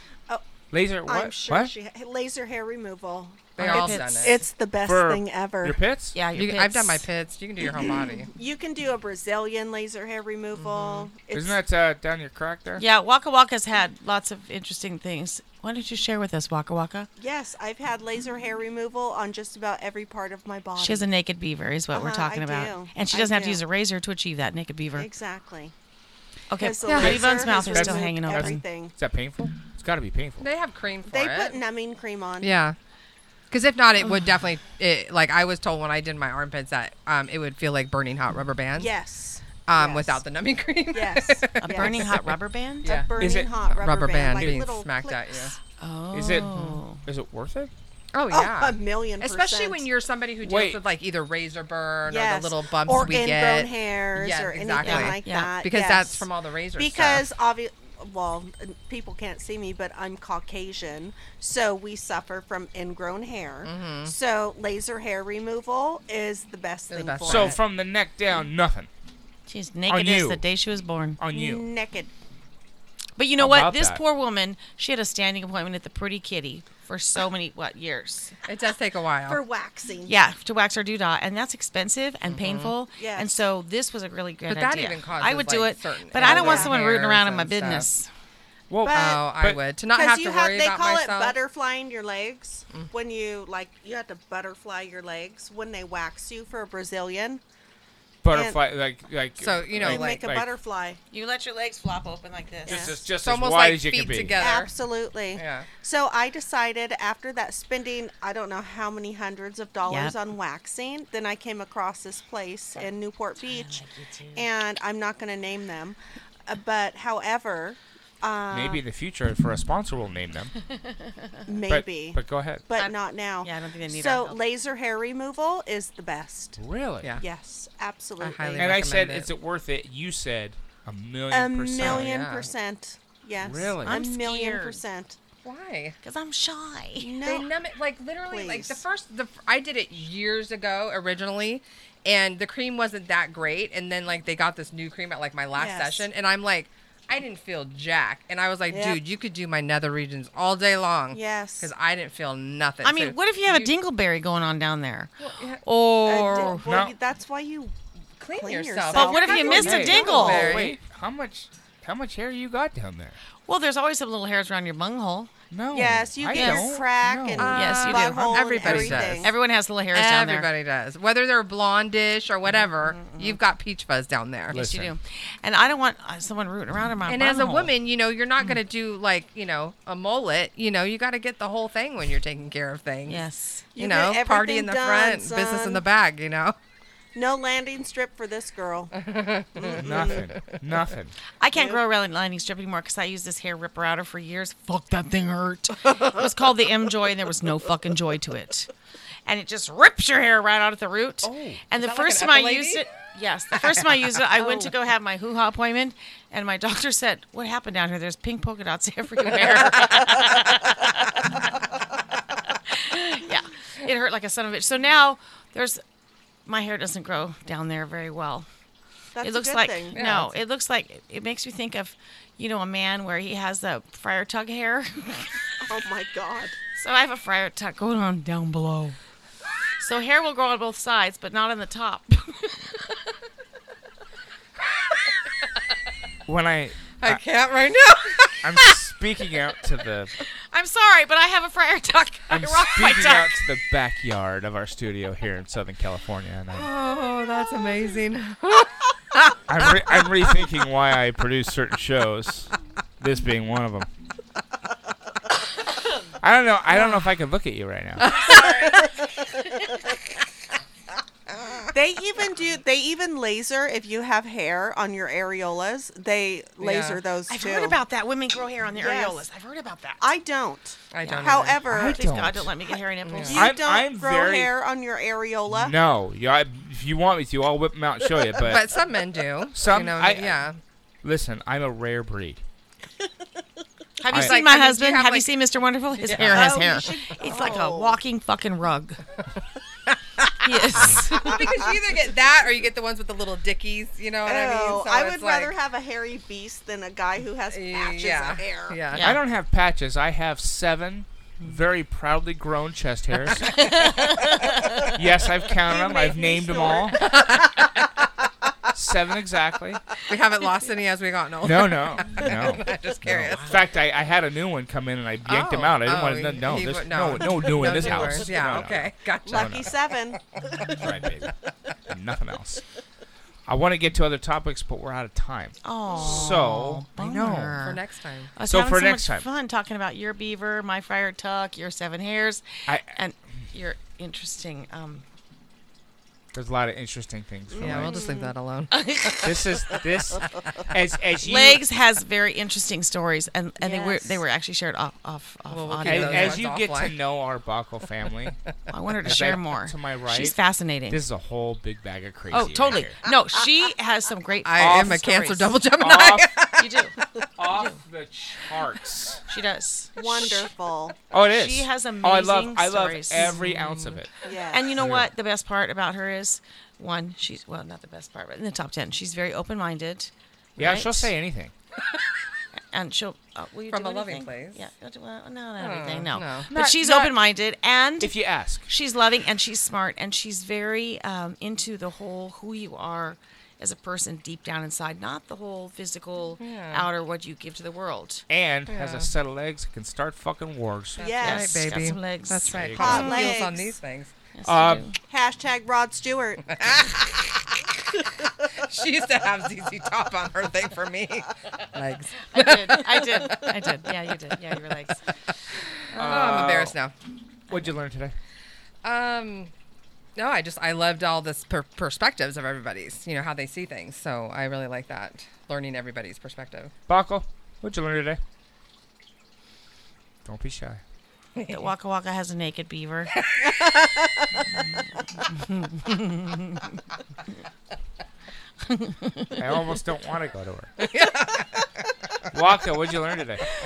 Laser what? I'm sure what? she ha- laser hair removal. They Armpit all done pits. it. It's the best For thing ever. Your pits? Yeah, your You can- I've done my pits. pits. You can do your whole body. You can do a Brazilian laser hair Mm-hmm. removal. It's- Isn't that uh, down your crack there? Yeah, Waka Waka's had lots of interesting things. Why don't you share with us, Waka Waka? Yes, I've had laser hair removal on just about every part of my body. She has a naked beaver, is what we're Uh-huh, talking I about. do. And she I doesn't have to do. use a razor to achieve that naked beaver. exactly. okay, 'Cause the Honey laser Bun's mouth has is still removed hanging open. Everything. Is that painful? It's got to be painful. They have cream for They it. put numbing cream on. Yeah. Because if not, it would definitely, it, like I was told when I did my armpits that um, it would feel like burning hot rubber bands. Yes. Um, yes. without the numbing cream. Yes. A burning hot rubber band? Yeah. A burning it- hot rubber, Rubber band like being little smacked at clicks. you. Oh. Is it? Is it worth it? Oh Oh, yeah. a million percent. Especially when you're somebody who deals Wait. with like either razor burn or Yes. the little bumps or we ingrown get. hairs Yeah, or exactly. anything like Yeah. that. Because yes. that's from all the razor because stuff. obviously well n- people can't see me but i'm caucasian so we suffer from ingrown hair so laser hair removal is the best Mm-hmm. They're the thing best. for So it. from the neck down, nothing She's On naked you. as the day she was born. on you. naked But you know How what? about This that? poor woman, she had a standing appointment at the Pretty Kitty for so many what years? It does take a while. for waxing Yeah, to wax her doodah, and that's expensive and painful. Yes. And so this was a really good But that idea. even I would causes, do like, it, certain but I don't want elbow someone rooting around in my hairs and business. stuff. Well, uh, oh, But- I but- would to not because have to you have worry they about call myself. Mm. it butterflying your legs when you like you have to butterfly your legs when they wax you for a brazilian butterfly like like. So, you know, they like, like- make a butterfly You let your legs flop open like this. Just, Yeah. as, just as It's almost wide like as you feet can be. together. Absolutely. Yeah. So I decided after that spending, I don't know how many hundreds of dollars Yep. on waxing, then I came across this place in Newport Beach, and I'm not going to name them, uh, but however, uh, Maybe in the future, for a sponsor, we'll name them. But, maybe, but but, go ahead. not now. Yeah, I don't think they need our So help. laser hair removal is the best. Really? Yeah. Yes, absolutely. highly And I recommend said, it. is it worth it? You said a million a percent. million yeah. percent. Yes. Really? A I'm million scared. percent. Why? Because I'm shy. No. They numb it like literally like the Please. first the f- I did it years ago originally and the cream wasn't that great and then like they got this new cream at like my last Yes. session and I'm like I didn't feel jack and I was like Yep. dude you could do my nether regions all day long Yes. cuz I didn't feel nothing I So mean, what if you have a dingleberry going on down there? yeah. I did- Or well, No. that's why you clean, clean yourself yourself? But what if you How missed a do you dingle? Barry? Wait, how much? How much hair you got down there? well, there's always some little hairs around your bunghole. No. Yes, you I get your don't crack know. and Yes, you do. butthole and Everybody does. everything. Everyone has little hairs down there. Everybody does. Whether they're blondish or whatever, Mm-hmm, you've got peach fuzz down there. Yes, you do. Listen. And I don't want uh, someone rooting around in my And as a bunghole. woman, you know, you're Mm. not going to do like, you know, a mullet. You know, you got to get the whole thing when you're taking care of things. Yes. You, You know, get party in everything the done, front, business in son. the back, you know? No landing strip for this girl. Nothing. Nothing. I can't grow a really lining strip anymore because I used this hair ripper outer for years. Fuck, that thing hurt. it was called the M Joy, and there was no fucking joy to it. And it just rips your hair right out at the root. Oh. and the that like first an Oh. time I epilating? used it, yes, the first time I used it, I went to go have my hoo ha appointment, and my doctor said, "What happened down here? There's pink polka dots everywhere." yeah, it hurt like a son of a bitch. So now there's my hair doesn't grow down there very well That's it looks a good like thing. no it looks like it makes me think of you know a man where he has the friar tuck hair Oh my god. so i have a friar tuck going on down below so hair will grow on both sides but not on the top When I, I can't right now. I'm speaking out to the, i'm sorry but i have a friar tuck i I'm rock my speaking out tuck to the backyard of our studio here in Southern California, and I'm, oh, that's amazing. I'm, re- I'm rethinking why I produce certain shows. This being one of them. I don't know. I don't know if I can look at you right now. They even do. They even laser if you have hair on your areolas. They laser Yeah. those I've too. heard about that. Women grow hair on their Yes. areolas. I've heard about that. I don't. I don't either. However, I Please God, don't. don't let me get hairy nipples. you I'm- don't I'm grow very- hair on your areola. No, yeah. I, if you want me to, I'll whip them out and show you. But, But some men do. Some- you know, I- yeah. listen, I'm a rare breed. Have you I- seen Like, my I mean, do you husband? have, Have, you like- seen Mr. Wonderful? His hair has Oh, you hair. should- It's like a oh. walking fucking rug. yes. because you either get that or you get the ones with the little dickies. You know what I mean? Oh, So I it's would rather like- have a hairy beast than a guy who has patches yeah, of hair. Yeah. Yeah. I don't have patches. I have seven very proudly grown chest hairs. yes, I've counted them. I've named them all. seven exactly. We haven't lost any as we gotten older. No, no, no. Just curious. In fact, I, I had a new one come in and I yanked him Oh, out. I didn't oh, want to. he- No, he this- would- no, no. no, new in No this new house. words. Yeah. No, no. okay. Gotcha. Lucky seven. That's right, baby. Nothing else. I want to get to other topics, but we're out of time. Oh. so I know. bummer. For next time. I was So having for so next much time. fun talking about your beaver, my friar tuck, your seven hairs, I, and your interesting. Um, there's a lot of interesting things. for Yeah, me. we'll just leave that alone. this is this as as you Legs has very interesting stories, and, and they were Yes. they were actually shared off off, off Well, we'll keep audio. those as, as ones you get to offline. know our Buckle family, I want her to as share I- more. to my right, she's fascinating. this is a whole big bag of crazy. oh, right totally. here. No, she has some great. I Off am a cancer stories. double Gemini. Off, You do. off the charts. She does. Wonderful. Oh, it is. She has Oh, I love. amazing I love stories. every ounce of it. Yeah. And you know Yeah. what? The best part about her is, one, she's well, not the best part, but in the top ten, she's very open-minded. Yeah, right? she'll say anything. and she'll uh, will you From do a loving anything? place. Yeah, you'll do- well, no, not everything. No, no. but Oh, Not- she's not- open-minded and If you ask, she's loving and she's smart and she's very um, into the whole who you are as a person deep down inside, not the whole physical outer what you give to the world. and has a set of legs that can start fucking wars. yes. right, Right, got baby. some legs. That's There you right. go. Put some Hot heels on legs. these things. Yes, you Uh, do. Hashtag Rod Stewart. She used to have ZZ Top on her thing for me. Legs. I did, I did, I did. Yeah, you did. Yeah, you were like, Oh, I'm embarrassed now. uh, What'd you learn today? Um, no, I just I loved all this per- perspectives of everybody's. You know how they see things. So I really like that learning everybody's perspective. Buckle, what'd you learn today? Don't be shy. that Waka Waka has a naked beaver. I almost don't want to go to her. Waka, what'd you learn today?